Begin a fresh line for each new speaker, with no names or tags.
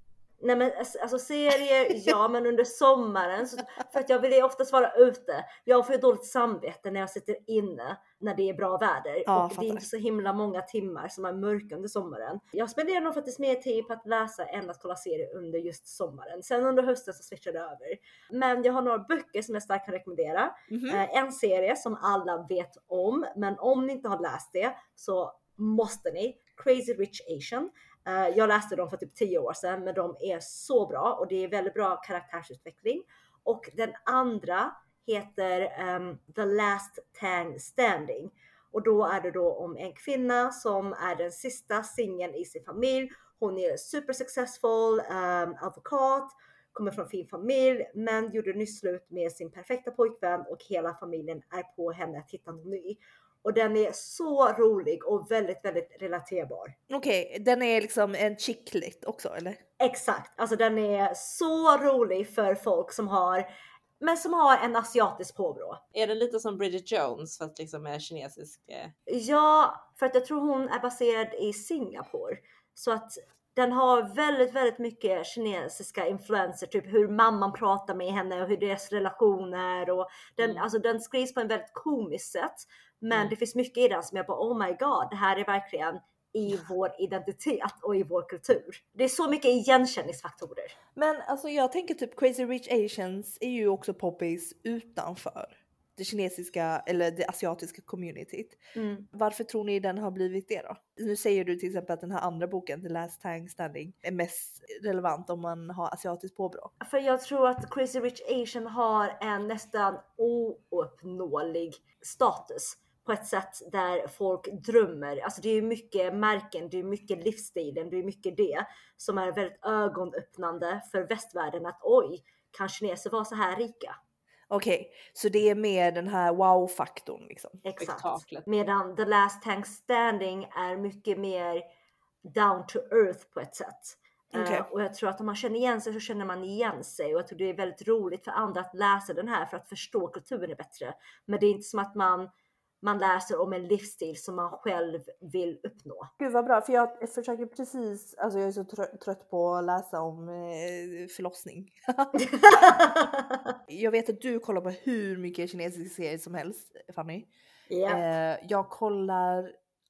Nej men alltså- alltså serier, ja men under sommaren. Så, för att jag vill ju oftast vara ute. Jag får ju dåligt samvete när jag sitter inne när det är bra väder.
Ja,
och det är inte så himla många timmar som är mörka under sommaren. Jag spenderar nog faktiskt mer tid på att läsa än att kolla serier under just sommaren. Sen under hösten så switchar det över. Men jag har några böcker som jag starkt kan rekommendera.
Mhm.
Eh, en serie som alla vet om, men om ni inte har läst det så måste ni. Crazy Rich Asian. Eh, jag läste dem för typ 10 år sedan, men de är så bra och det är väldigt bra karaktärsutveckling. Och den andra heter um, The Last Tang Standing och då är det då om en kvinna som är den sista singeln i sin familj. Hon är super successful um, ehm, advokat, kommer från fin familj, men gjorde nyss slut med sin perfekta pojkvän och hela familjen är på henne att hitta någon ny. Och den är så rolig och väldigt, väldigt relaterbar.
Okej, okay, den är liksom en chicklit också eller?
Exakt, alltså den är så rolig för folk som har men som har en asiatisk påbrå.
Är den lite som Bridget Jones fast liksom är kinesisk? Eh?
Ja, för att jag tror hon är baserad i Singapore så att den har väldigt, väldigt mycket kinesiska influenser, typ hur mamman pratar med henne och hur deras relationer och den, mm. alltså den skrivs på en väldigt komiskt sätt. Men mm. det finns mycket i den som jag bara oh my god, det här är verkligen i vår identitet och i vår kultur. Det är så mycket igenkänningsfaktorer.
Men alltså jag tänker typ Crazy Rich Asians är ju också poppis utanför det kinesiska eller det asiatiska communityt. Mm. Varför tror ni den har blivit det då? Nu säger du till exempel att den här andra boken, The Last Tang Standing, är mest relevant om man har asiatiskt påbrå.
För jag tror att Crazy Rich Asian har en nästan ouppnåelig status på ett sätt där folk drömmer. Alltså det är mycket märken, det är mycket livsstilen, det är mycket det som är väldigt ögonöppnande för västvärlden att oj, kan kineser vara så här rika?
Okej, okay, så det är mer den här wow-faktorn liksom?
Exakt. Medan The Last Tank Standing är mycket mer down to earth på ett sätt. Okay. Uh, och jag tror att om man känner igen sig så känner man igen sig och jag tror det är väldigt roligt för andra att läsa den här för att förstå kulturen bättre. Men det är inte som att man man läser om en livsstil som man själv vill uppnå.
Gud vad bra, för jag försöker precis, alltså jag är så trött på att läsa om eh, förlossning. jag vet att du kollar på hur mycket kinesiska serier som helst Fanny.
Yeah.
Eh, jag kollar